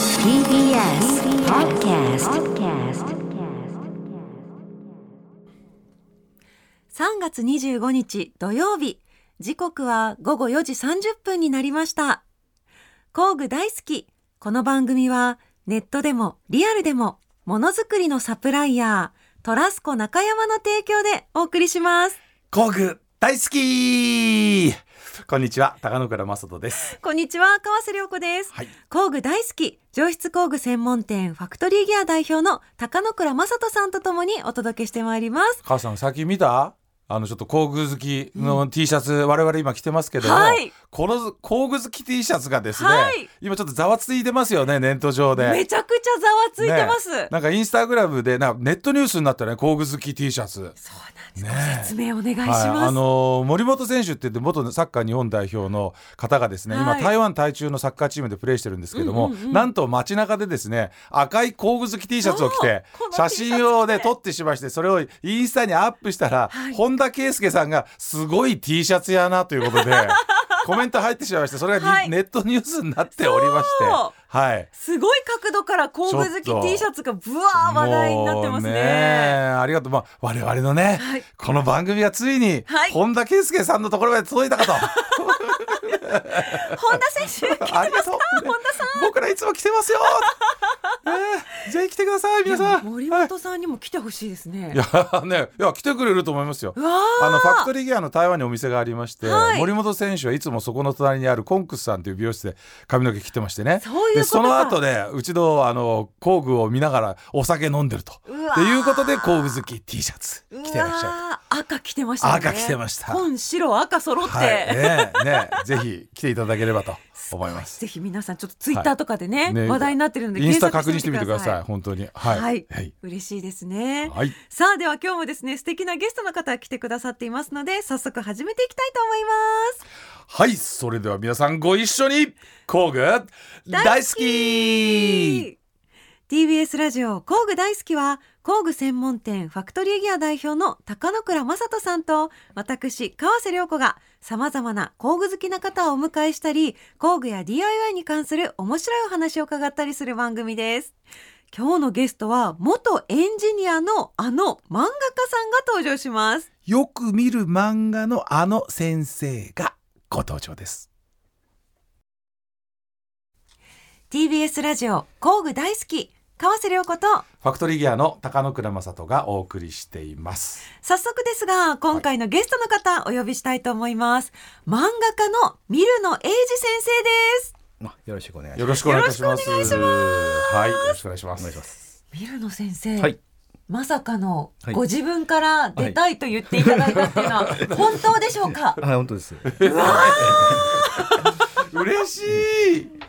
Podcast 3月25日土曜日時刻は午後4時30分になりました工具大好きこの番組はネットでもリアルでもものづくりのサプライヤートラスコ中山の提供でお送りします工具大好きこんにちは高野倉正人ですこんにちは川瀬良子です、はい工具大好き上質工具専門店ファクトリーギア代表の高野倉正人さんとともにお届けしてまいります母さん最近見たあのちょっと工具好きの T シャツ、我々今着てますけども、はいこの工具好き T シャツがですね、はい今ちょっとざわついてますよねネット上でめちゃくちゃざわついてます、ねなんかインスタグラムでなんかネットニュースになったね工具好き T シャツそうなんです、ご説明お願いしまはいす、あのー森本選手って言って元サッカー日本代表の方がですね、は今い台湾台中のサッカーチームでプレーしてるんですけども、うんうんうんなんと街中でですね赤い工具好き T シャツを着てそうこの T シャツ写着て真をね撮ってしましてそれをインスタにアップしたら、はい本田圭佑さんがすごい T シャツやなということで コメント入ってしまいましてそれがに、はいネットニュースになっておりましてそうはい。すごい角度から工具好ちょっきと T シャツがぶわー話題になってますもね。うねありがとう、まあ、我々のね、はいこの番組がついにはい本田圭佑さんのところまで届いたかと。本田選手ありがとう。本田さん。僕らいつも来て ますよ。ねえ、ぜひ来てください、皆 さん。森はい本さんにも来てほしいですね。いや、ね、いや、来てくれると思いますよう。わあのファクートリーギアの台湾にお店がありまして、はい森本選手はいつもそこの隣にあるコンクスさんという美容室で髪の毛切ってましてねそういうことかでその後でうちのあの工具を見ながらお酒飲んでるとうわーということで工具好き T シャツ着てらっしゃるうわー赤着てましたね。赤着てました紺白赤揃って、はい、ねえねえぜひ来ていただければと思います。ぜひ皆さんちょっとツイッターとかでね,、はいね話題になってるのでインスタ検確索認してみてください。い。本当に。は、はいい。嬉しいですね。はいさあでは今日もですね素敵なゲストの方が来てくださっていますので早速始めていきたいと思います。はいそれでは皆さんご一緒に工具大好き TBS ラジオ工具大好きは工具専門店ファクトリーギア代表の高野倉正人さんと私川瀬良子がさまざまな工具好きな方をお迎えしたり工具や DIY に関する面白いお話を伺ったりする番組です今日のゲストは元エンジニアのあの漫画家さんが登場しますよく見る漫画のあの先生がご登場です。 TBS ラジオ工具大好き川瀬良子とファクトリーギアの高野倉正人がお送りしています。早速ですが今回のゲストの方お呼びしたいと思います、漫画家のミルノエイジ先生ですあよろしくお願いしよま。ろしくお願いいたします。よろしくおはい、よろしくお願いします。お願いしますす。ミルノ先生、はい。まさかのはいご自分から出たいと言っていただいたっていうのは本当でしょうか、あ本当です。嬉しい。